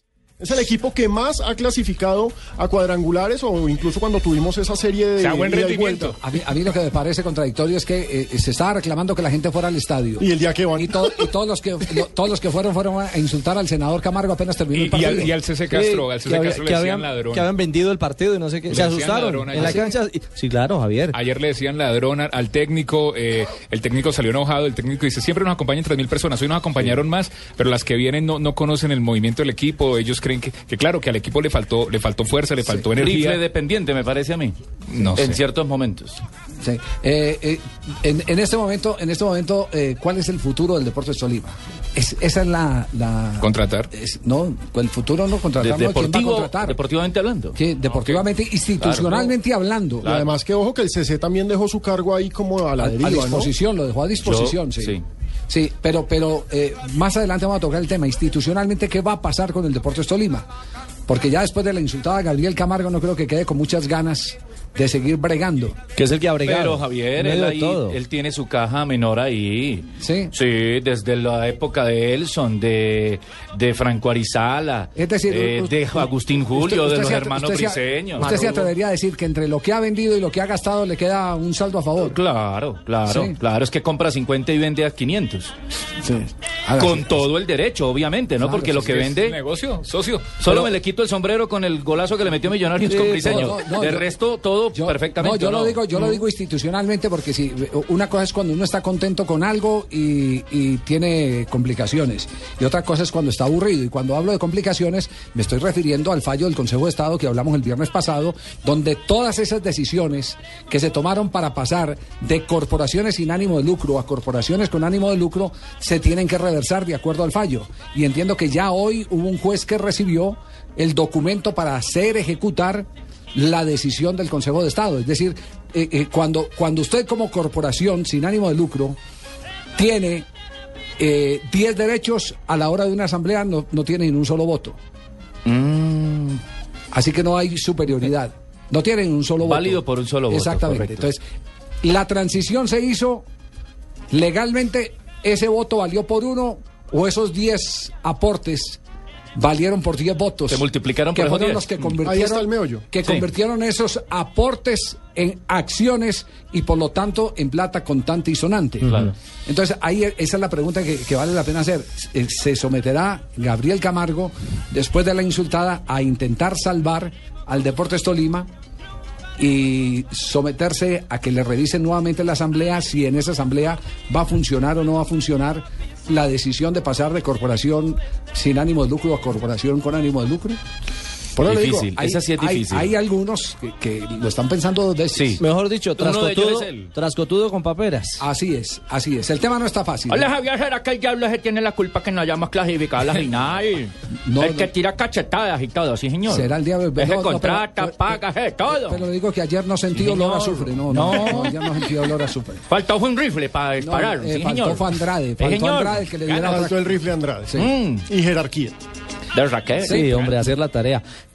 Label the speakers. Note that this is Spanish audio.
Speaker 1: Es el equipo que más ha clasificado a cuadrangulares o incluso cuando tuvimos esa serie de
Speaker 2: O sea, buen
Speaker 1: ida y
Speaker 2: rendimiento.
Speaker 1: vuelta.
Speaker 3: A mí, a mí lo que me parece contradictorio es que eh, se estaba reclamando que la gente fuera al estadio.
Speaker 1: Y el día que van.
Speaker 3: Y, to- y todos, los que, lo- todos los que fueron fueron a insultar al senador Camargo apenas terminó el
Speaker 2: Y, y
Speaker 3: partido.
Speaker 2: al, y al CC Castro, al CC
Speaker 4: que, había-
Speaker 2: Castro
Speaker 4: que
Speaker 2: le decían
Speaker 4: habían,
Speaker 2: ladrón.
Speaker 4: que habían vendido el partido y no sé qué.
Speaker 2: Le
Speaker 4: Se
Speaker 2: decían
Speaker 4: asustaron
Speaker 2: ladrón Ah, a
Speaker 4: en la
Speaker 2: ellos.
Speaker 4: cancha. y- Sí, claro, Javier.
Speaker 2: Ayer le decían ladrón al- al técnico, eh, el técnico salió enojado, el técnico dice, siempre nos acompañan 3.000 personas, hoy nos acompañaron más, pero las que vienen no, no conocen el movimiento del equipo, ellos creen que, que claro, que al equipo le faltó, le faltó fuerza, le faltó energía.
Speaker 5: Rifle dependiente, me parece a mí.
Speaker 2: No
Speaker 5: en
Speaker 2: sé.
Speaker 5: ciertos momentos.
Speaker 3: Sí. Eh, eh, en, en este momento, en este momento eh, ¿cuál es el futuro del deporte de Solima? Es- esa es la... la-
Speaker 2: Contratar.
Speaker 3: es- no, el futuro no
Speaker 5: De-
Speaker 3: contratar. no, ¿quién va a
Speaker 5: deportivo,
Speaker 3: contratar?
Speaker 5: deportivamente hablando.
Speaker 3: Que deportivamente, institucionalmente hablando,
Speaker 1: Y además que ojo que el CC también dejó su cargo ahí como a
Speaker 3: a,
Speaker 1: la
Speaker 3: a
Speaker 1: deriva, ¿no?
Speaker 3: disposición, lo dejó a disposición,
Speaker 5: Yo,
Speaker 3: sí. sí.
Speaker 5: sí.
Speaker 3: pero, pero eh, más adelante vamos a tocar el tema institucionalmente, ¿qué va a pasar con el Deportes Tolima? Porque ya después de la insultada Gabriel Camargo no creo que quede con muchas ganas de seguir bregando.
Speaker 4: Que es el que ha bregado.
Speaker 5: Pero
Speaker 4: en
Speaker 5: Javier,
Speaker 4: medio
Speaker 5: él,
Speaker 4: de
Speaker 5: ahí-
Speaker 4: todo.
Speaker 5: él tiene su caja menor ahí.
Speaker 3: Sí.
Speaker 5: Sí, desde la época de Elson, de, de Franco Arizala,
Speaker 3: Es decir,
Speaker 5: eh,
Speaker 3: u-
Speaker 5: de Agustín Julio,
Speaker 3: usted-
Speaker 5: de
Speaker 3: usted
Speaker 5: los
Speaker 3: se at-
Speaker 5: hermanos
Speaker 3: usted se a-
Speaker 5: briseños.
Speaker 3: Usted se atrevería a decir que entre lo que ha vendido y lo que ha gastado le queda un saldo a favor.
Speaker 5: Claro, claro,
Speaker 3: Sí.
Speaker 5: claro. Es que compra 50 y vende a 500.
Speaker 3: Sí. Ahora,
Speaker 5: con
Speaker 3: sí.
Speaker 5: todo el derecho, obviamente, ¿no?
Speaker 3: Claro,
Speaker 5: Porque
Speaker 3: sí,
Speaker 5: lo
Speaker 3: sí,
Speaker 5: que
Speaker 2: ¿Es
Speaker 5: vende...
Speaker 2: negocio, socio.
Speaker 5: Solo
Speaker 2: Pero-
Speaker 5: me le quito el sombrero con el golazo que le metió Millonarios
Speaker 3: Sí,
Speaker 5: con
Speaker 3: no,
Speaker 5: Briseño.
Speaker 3: no, no,
Speaker 5: Del
Speaker 3: yo-
Speaker 5: resto, todo
Speaker 3: Yo-
Speaker 5: perfectamente.
Speaker 3: No, yo
Speaker 5: ¿no? Mm.
Speaker 3: lo digo, yo lo digo institucionalmente porque si una cosa es cuando uno está contento con algo y, y tiene complicaciones y otra cosa es cuando está aburrido y cuando hablo de complicaciones me estoy refiriendo al fallo del Consejo de Estado que hablamos el viernes pasado donde todas esas decisiones que se tomaron para pasar de corporaciones sin ánimo de lucro a corporaciones con ánimo de lucro se tienen que reversar de acuerdo al fallo y entiendo que ya hoy hubo un juez que recibió el documento para hacer ejecutar la decisión del Consejo de Estado. Es decir, eh, eh, cuando, cuando usted como corporación sin ánimo de lucro tiene eh, 10 derechos a la hora de una asamblea, no, no tiene ni un solo voto.
Speaker 5: Mm.
Speaker 3: Así que no hay superioridad. No tienen un solo voto.
Speaker 5: Válido por un solo voto,
Speaker 3: Exactamente.
Speaker 5: correcto.
Speaker 3: Entonces, la transición se hizo legalmente. ¿Ese voto valió por uno o esos 10 aportes valieron por 10 votos?
Speaker 5: Se multiplicaron
Speaker 3: que
Speaker 5: por esos
Speaker 3: fueron
Speaker 5: 10.
Speaker 3: los que
Speaker 5: Ahí
Speaker 3: convirtieron,
Speaker 1: Mm. está el meollo.
Speaker 3: Que
Speaker 5: Sí.
Speaker 3: convirtieron esos aportes en acciones y por lo tanto en plata contante y sonante.
Speaker 5: Claro.
Speaker 3: Entonces, ahí e- esa es la pregunta que, que vale la pena hacer. Eh, ¿Se someterá Gabriel Camargo, después de la insultada, a intentar salvar al Deportes Tolima? y someterse a que le revisen nuevamente la asamblea, si en esa asamblea va a funcionar o no va a funcionar la decisión de pasar de corporación sin ánimo de lucro a corporación con ánimo de lucro.
Speaker 1: Por eso le digo,
Speaker 5: Difícil, esa sí es
Speaker 3: hay-
Speaker 5: difícil.
Speaker 3: Hay, algunos que, que lo están pensando dos veces.
Speaker 5: Sí.
Speaker 4: Mejor dicho,
Speaker 5: Uno de ellos
Speaker 4: trascotudo,
Speaker 5: es él.
Speaker 4: trascotudo con paperas.
Speaker 3: Así es, así es. El tema no está fácil. ¿eh?
Speaker 5: Hola Javier, ¿será que el diablo se tiene la culpa que no hayamos clasificado a la final?
Speaker 3: No,
Speaker 5: el que
Speaker 3: no.
Speaker 5: tira cachetadas y todo, sí señor.
Speaker 3: Será el diablo.
Speaker 5: Ese
Speaker 3: no, no,
Speaker 5: contrata,
Speaker 3: pero- eh,
Speaker 5: paga, ese todo.
Speaker 3: Pero digo que ayer no sentí
Speaker 5: Sí,
Speaker 3: olor a
Speaker 5: señor.
Speaker 3: azufre. No, no,
Speaker 5: No.
Speaker 3: no, ayer no sentí olor a azufre.
Speaker 5: Faltó fue un rifle para disparar,
Speaker 3: eh,
Speaker 5: sí
Speaker 3: faltó
Speaker 5: señor.
Speaker 3: fue Andrade,
Speaker 5: Sí,
Speaker 3: faltó
Speaker 5: señor.
Speaker 3: Andrade el que le diera
Speaker 5: Ganas
Speaker 1: alto el rifle Andrade.
Speaker 3: Sí.
Speaker 5: Mm,
Speaker 1: Y jerarquía.
Speaker 5: de Raquel.
Speaker 4: Sí, hombre, hacer la tarea.